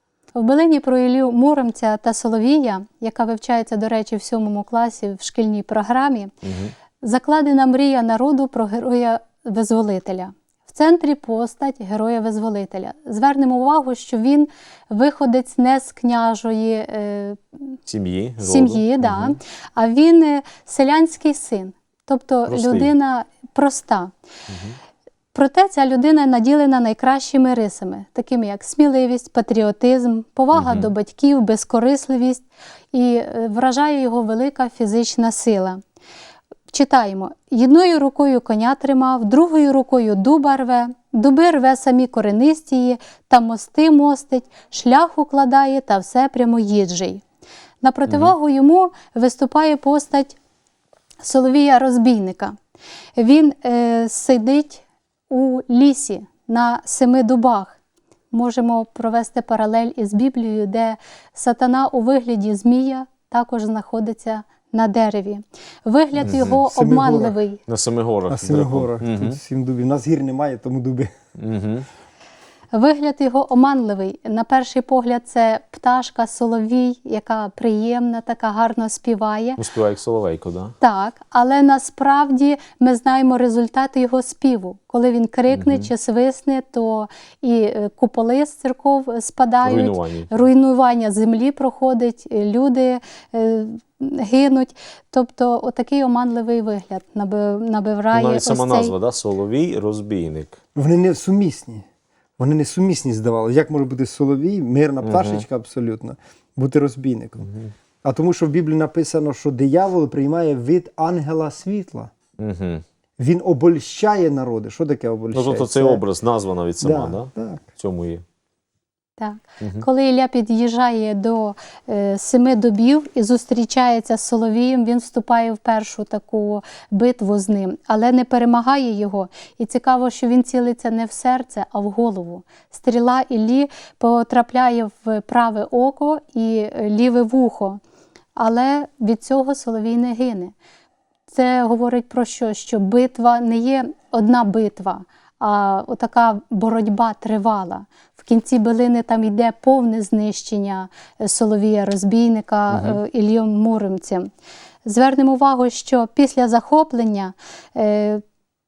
В Билині про Іллю Муромця та Соловія, яка вивчається, до речі, в сьомому класі в шкільній програмі, закладена мрія народу про героя-визволителя. В центрі постать героя-визволителя. Звернемо увагу, що він виходець не з княжої е, Сім'ї. сім'ї, да, а він е, селянський син, тобто Простий. людина проста. Проте ця людина наділена найкращими рисами, такими як сміливість, патріотизм, повага до батьків, безкорисливість і е, вражає його велика фізична сила. Читаємо: одною рукою коня тримав, другою рукою дуба рве, дуби рве самі коренистії, та мости мостить, шлях укладає та все прямоїджий. На противагу йому виступає постать Соловія розбійника. Він е, сидить у лісі на семи дубах. Можемо провести паралель із Біблією, де сатана у вигляді змія також знаходиться на дереві. Вигляд його обманливий. На самих горах. На семи горах. Мгм. Тут сім дубів. У нас гір немає, тому дуби. Мгм. Вигляд його оманливий. На перший погляд, це пташка соловій, яка приємна, така гарно співає. Ну, співає як Соловейко, да? Так, але насправді ми знаємо результати його співу. Коли він крикне чи свисне, то і е, куполи з церков спадають, Руйнування. руйнування землі проходить, е, люди е, гинуть. Тобто, отакий оманливий вигляд наби- набирає Навіть ось сама цей назва, да? Соловій, розбійник. Вони не сумісні. Вони не сумісні здавалося. Як може бути соловій, мирна пташечка абсолютно, бути розбійником? А тому, що в Біблії написано, що диявол приймає від ангела світла. Угу. Він обольщає народи. Що таке Ну, обольщає? тобто цей Це- образ, назва навіть сама, да? Так. В цьому є. Так. Коли Ілля під'їжджає до е, семи добів і зустрічається з Соловієм, він вступає в першу таку битву з ним, але не перемагає його. І цікаво, що він цілиться не в серце, а в голову. Стріла Іллі потрапляє в праве око і е, ліве вухо, але від цього Соловій не гине. Це говорить про що? Що битва не є одна битва, а отака боротьба тривала. Кінці билини там йде повне знищення е, Соловія розбійника е, Іллєм Муромцем. Звернемо увагу, що після захоплення, е,